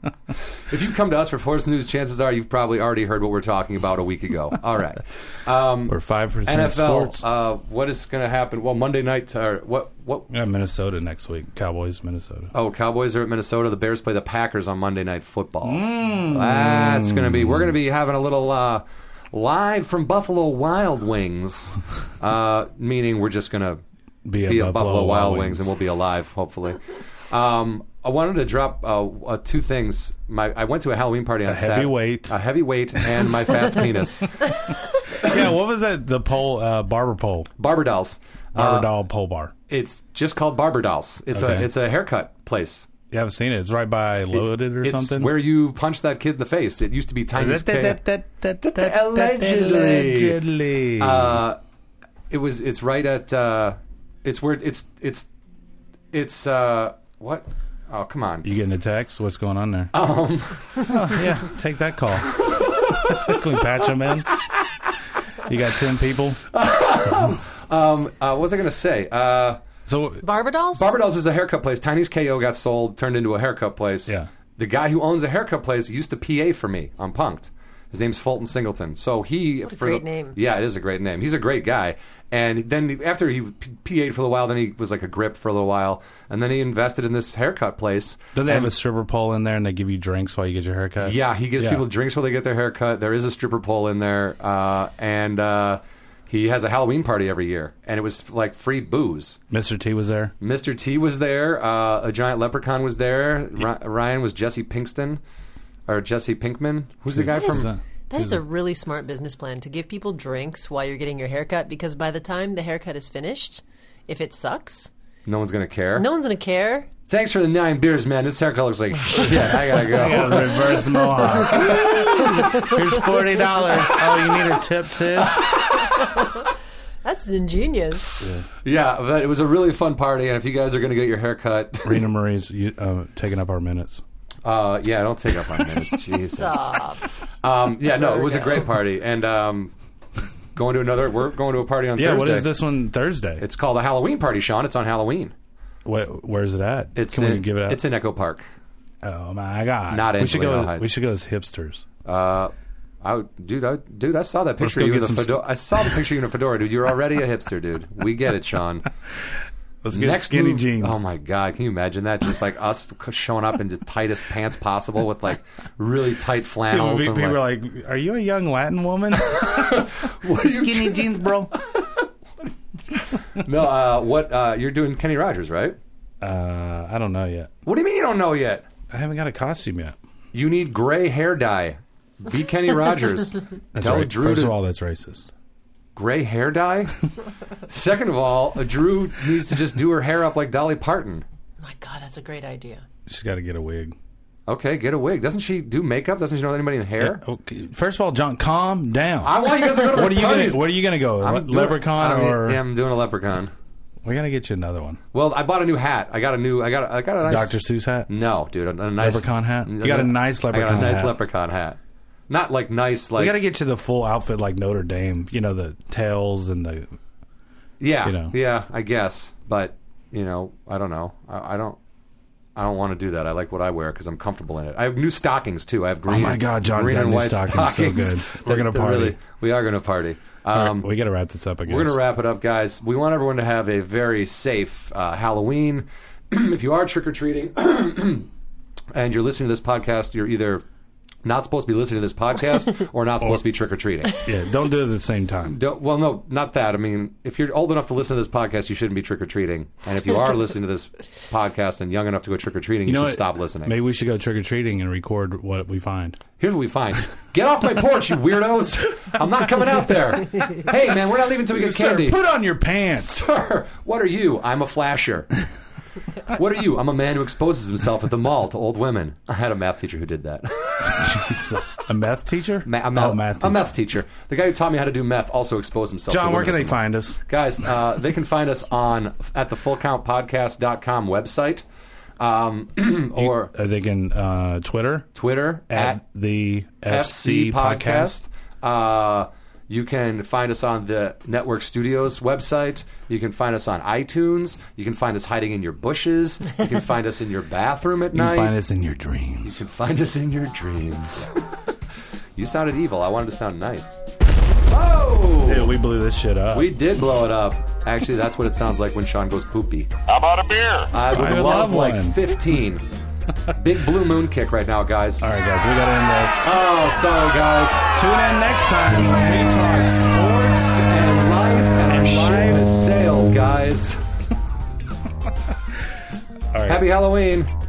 if you come to us for sports news, chances are you've probably already heard what we're talking about a week ago. All right. Um, we're five percent sports. NFL. Uh, what is going to happen? Well, Monday night. Or what? What? Yeah, Minnesota next week. Cowboys, Minnesota. Oh, Cowboys are at Minnesota. The Bears play the Packers on Monday Night Football. Mm. That's going to be. We're going to be having a little uh, live from Buffalo Wild Wings, uh, meaning we're just going to Be a, be a Buffalo Wild Wings, and we'll be alive, hopefully. Um, I wanted to drop uh, uh, two things. My I went to a Halloween party on A heavyweight. Sat- a heavyweight, and my fast penis, yeah, what was that? The pole, uh, barber pole, barber dolls. barber Uh, doll pole bar. It's just called barber dolls. It's Okay. a it's a haircut place. You haven't seen it? It's right by Loaded or it's something. where you punch that kid in the face. It used to be Tiny's K. Allegedly. Allegedly. Uh, it was. It's right at. Uh, it's where it's it's it's uh, what? Oh come on. you getting a text? What's going on there? Um. yeah, take that call. Can we patch them in? You got ten people. Uh, what was I going to say? Uh, So Barbadolls? Barber Dolls is a haircut place. Tiny's KO got sold, turned into a haircut place. Yeah. The guy who owns a haircut place used to PA for me on Punked. His name's Fulton Singleton. So he What a for great the- name. Yeah, it is a great name. He's a great guy. And then after he P- PA'd for a little while, then he was like a grip for a little while, and then he invested in this haircut place. do they have And- a stripper pole in there, and they give you drinks while you get your haircut? yeah, he gives Yeah. people drinks while they get their hair cut. There is a stripper pole in there, uh, and uh, he has a Halloween party every year, and it was like free booze. Mr. T was there. Mr. T was there. Uh, a giant leprechaun was there. Ry- Ryan was Jesse Pinkston or Jesse Pinkman. Who's the guy That is- from? that is a really smart business plan to give people drinks while you're getting your haircut because by the time the haircut is finished, if it sucks, No one's gonna care. no one's going to care. Thanks for the nine beers, man. This haircut looks like shit. I gotta go. reverse mohawk. Here's forty dollars. Oh, you need a tip too. That's ingenious. yeah, but it was a really fun party, and if you guys are gonna get your haircut, Rena Marie's you, uh, taking up our minutes. uh, yeah, don't take up on minutes. Jesus. Stop. Um, yeah, no, it There was a we great party, and um, going to another. We're going to a party on Yeah, Thursday. what is this one Thursday? It's called a Halloween party, Sean. It's on Halloween. Where, where's it at? It's Can in, we give it out? It's in Echo Park. oh my god! Not we should Angelo go. Heights. We should go as hipsters. Uh, I, would- dude, I, dude, I saw that picture go of you get in a some fedora. I saw the picture of you in a fedora, dude. You're already a hipster, dude. We get it, Sean. Let's get skinny move- jeans. Oh my god, can you imagine that? Just like us showing up in the tightest pants possible with like really tight People, flannels. be- and, people are like, like, "Are you a young Latin woman? what are you Skinny jeans, bro. tra- no, uh, what uh, you're doing, Kenny Rogers, right? uh, I don't know yet. What do you mean you don't know yet? I haven't got a costume yet. You need gray hair dye. Be Kenny Rogers. That's Tell right. Drew First to- of all, that's racist. gray hair dye. Second of all, uh, Drew needs to just do her hair up like Dolly Parton. My God, that's a great idea. She's got to get a wig. Okay, get a wig. Doesn't she do makeup? Doesn't she know anybody in hair? Okay. First of all, John, calm down. I want you guys to go to Uh, what this are you party. gonna? What are you gonna go? Le- I'm doing- leprechaun I'm- or yeah, I'm doing a leprechaun. we gotta get you another one. Well, I bought a new hat. I got a new. I got. A, I got a nice Dr. Seuss hat. No, dude, a, a nice Leprechaun hat? You got a nice I leprechaun got a nice hat. leprechaun hat. Not like nice, like We got to get you the full outfit like Notre Dame. You know the tails and the. yeah, you know. yeah. I guess, but you know, I don't know. I, I don't. I don't want to do that. I like what I wear because I'm comfortable in it. I have new stockings too. I have green. Oh my God, John's green got and new white stockings, so good. We're gonna They're party. we are gonna party. All right, Um, we got to wrap this up. I guess We're going to wrap it up, guys. We want everyone to have a very safe uh, Halloween. if you are trick or treating and you're listening to this podcast, you're either not supposed to be listening to this podcast or not supposed to be trick or treating. Yeah, don't do it at the same time. Don't- Well, no, not that. I mean, if you're old enough to listen to this podcast, you shouldn't be trick or treating. And if you are listening to this podcast and young enough to go trick or treating, you, know should what? stop listening. Maybe we should go trick or treating and record what we find. Here's what we find. Get off my porch, you weirdos. I'm not coming out there. Hey, man, we're not leaving until we get Sir, candy. put on your pants. Sir, what are you? I'm a flasher. What are you? I'm a man who exposes himself at the mall to old women. I had a math teacher who did that. Jesus. A meth teacher? Ma- a, Oh, math, math a teacher. math teacher. The guy who taught me how to do math also exposed himself. John, to where can they women at the mall. find us? guys uh, they can find us on at the fullcountpodcast.com website um, or Uh, they can uh, Twitter twitter at, the fc podcast, Uh, you can find us on the network studios website you can find us on itunes you can find us hiding in your bushes you can find us in your bathroom at You night can find us in your dreams. you can find us in your dreams you sounded evil i wanted to sound nice oh Dude, we blew this shit up. We did blow it up. Actually, that's what it sounds like when Sean goes poopy. How about a beer? I would I would love love, like one. 15. Big blue moon kick right now, guys. All right, guys, we got to end this. Oh, sorry, guys. Tune in next time when we talk sports. And And life and, life shit. is sale, guys. right. Happy Halloween.